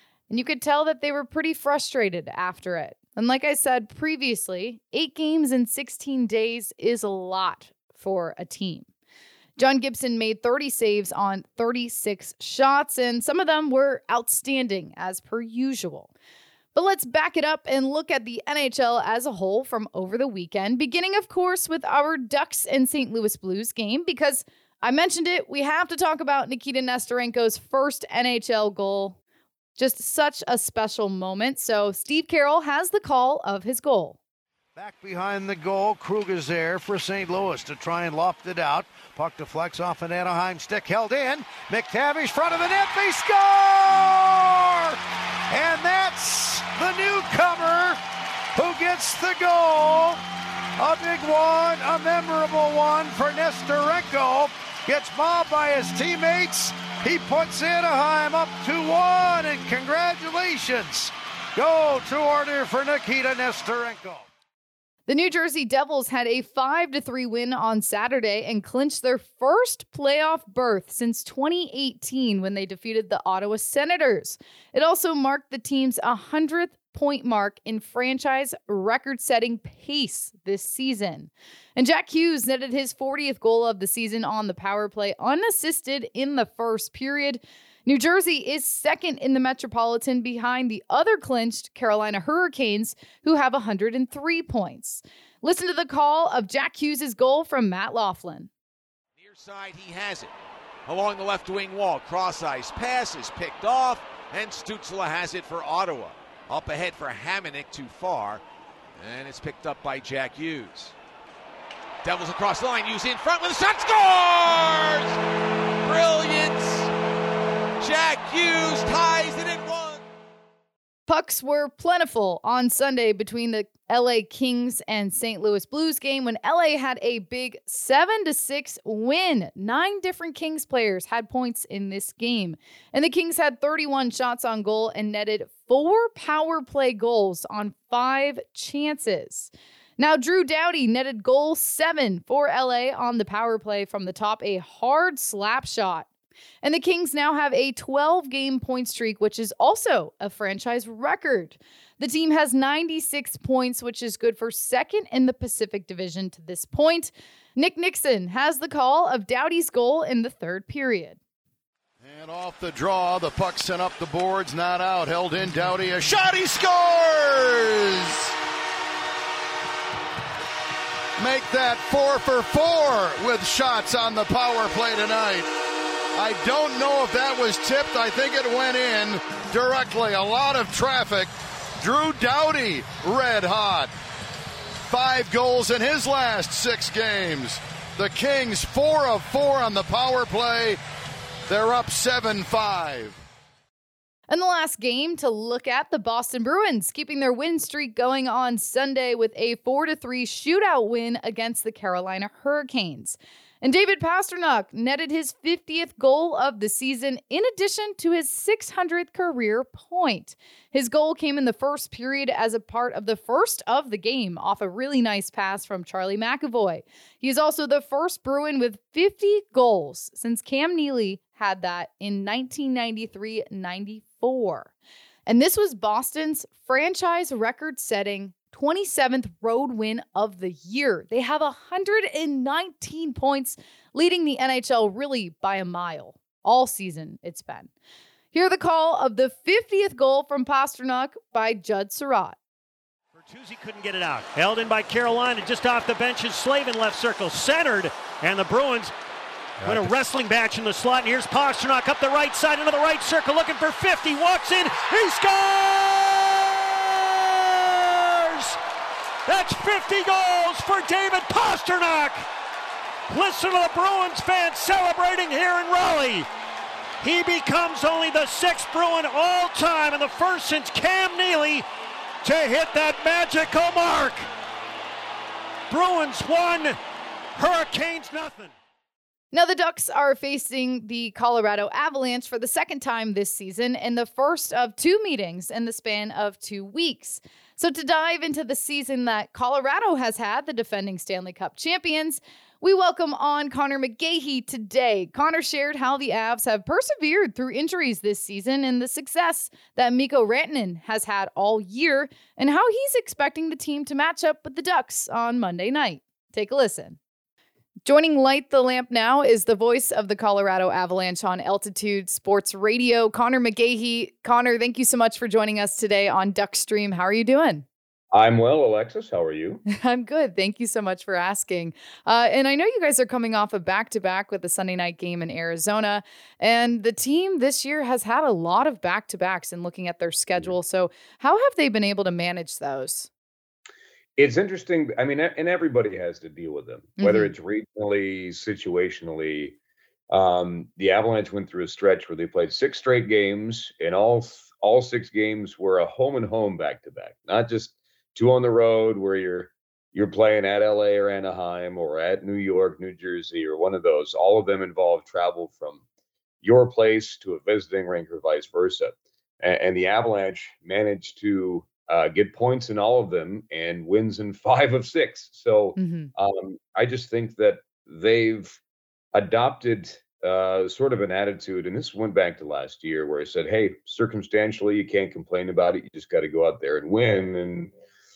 And you could tell that they were pretty frustrated after it. And like I said previously, eight games in 16 days is a lot for a team. John Gibson made 30 saves on 36 shots, and some of them were outstanding as per usual. But let's back it up and look at the NHL as a whole from over the weekend, beginning, of course, with our Ducks and St. Louis Blues game, because I mentioned it, we have to talk about Nikita Nesterenko's first NHL goal just such a special moment. So Steve Carroll has the call of his goal. Back behind the goal, Krug is there for St. Louis to try and loft it out. Puck deflects off an Anaheim stick, held in. McTavish front of the net, they score! And that's the newcomer who gets the goal. A big one, a memorable one for Nesterenko. Gets mobbed by his teammates he puts Anaheim up 2 1, and congratulations go to order for Nikita Nesterenko. The New Jersey Devils had a 5 3 win on Saturday and clinched their first playoff berth since 2018 when they defeated the Ottawa Senators. It also marked the team's 100th point mark in franchise record setting pace this season. And Jack Hughes netted his 40th goal of the season on the power play unassisted in the first period. New Jersey is second in the Metropolitan behind the other clinched Carolina Hurricanes, who have 103 points. Listen to the call of Jack Hughes' goal from Matt Loughlin. Near side, he has it. Along the left wing wall, cross ice, pass is picked off, and Stützle has it for Ottawa. Up ahead for Hamonic, too far, and it's picked up by Jack Hughes. Devils across the line, Hughes in front with a shot, scores! Brilliant! Jack Hughes ties it one. Pucks were plentiful on Sunday between the LA Kings and St. Louis Blues game when LA had a big 7 to 6 win. Nine different Kings players had points in this game. And the Kings had 31 shots on goal and netted 4 power play goals on 5 chances. Now, Drew Doughty netted goal 7 for LA on the power play from the top, a hard slap shot. And the Kings now have a 12 game point streak, which is also a franchise record. The team has 96 points, which is good for second in the Pacific Division to this point. Nick Nickson has the call of Doughty's goal in the third period. And off the draw, the puck sent up the boards, not out, held in. Doughty, a shot, he scores! Make that four for four with shots on the power play tonight. I don't know if that was tipped. I think it went in directly. A lot of traffic. Drew Doughty, red hot. Five goals in his last six games. The Kings, four of four on the power play. They're up 7 5. And the last game to look at the Boston Bruins keeping their win streak going on Sunday with a 4 3 shootout win against the Carolina Hurricanes. And David Pastrnak netted his 50th goal of the season in addition to his 600th career point. His goal came in the first period as a part of the first of the game off a really nice pass from Charlie McAvoy. He is also the first Bruin with 50 goals since Cam Neely had that in 1993 94. And this was Boston's franchise record setting 27th road win of the year. They have 119 points, leading the NHL really by a mile. All season it's been. Hear the call of the 50th goal from Pastrnak by Judd Sirott. Bertuzzi couldn't get it out. Held in by Carolina, just off the bench is Slavin left circle, centered, and the Bruins win a wrestling match in the slot. And here's Pastrnak up the right side into the right circle, looking for 50, walks in, he scores! That's 50 goals for David Pastrnak. Listen to the Bruins fans celebrating here in Raleigh. He becomes only the sixth Bruin all time and the first since Cam Neely to hit that magical mark. Bruins won, Hurricanes nothing. Now, the Ducks are facing the Colorado Avalanche for the second time this season and the first of two meetings in the span of two weeks. So, to dive into the season that Colorado has had, the defending Stanley Cup champions, we welcome on Conor McGahey today. Connor shared how the Avs have persevered through injuries this season and the success that Mikko Rantanen has had all year, and how he's expecting the team to match up with the Ducks on Monday night. Take a listen. Joining Light the Lamp now is the voice of the Colorado Avalanche on Altitude Sports Radio, Conor McGahey. Connor, thank you so much for joining us today on Duckstream. How are you doing? I'm well, Alexis. How are you? I'm good. Thank you so much for asking. Uh, and I know you guys are coming off a back to back with the Sunday night game in Arizona. And the team this year has had a lot of back to backs in looking at their schedule. So, how have they been able to manage those? It's interesting. I mean, and everybody has to deal with them, whether mm-hmm. it's regionally, situationally. Um, the Avalanche went through a stretch where they played six straight games, and all all six games were a home and home back to back, not just two on the road where you're you're playing at LA or Anaheim or at New York, New Jersey, or one of those. All of them involve travel from your place to a visiting rink or vice versa. And, and the Avalanche managed to uh, get points in all of them and wins in five of six. So mm-hmm. um, I just think that they've adopted uh, sort of an attitude, and this went back to last year where I said, "Hey, circumstantially, you can't complain about it. You just got to go out there and win." And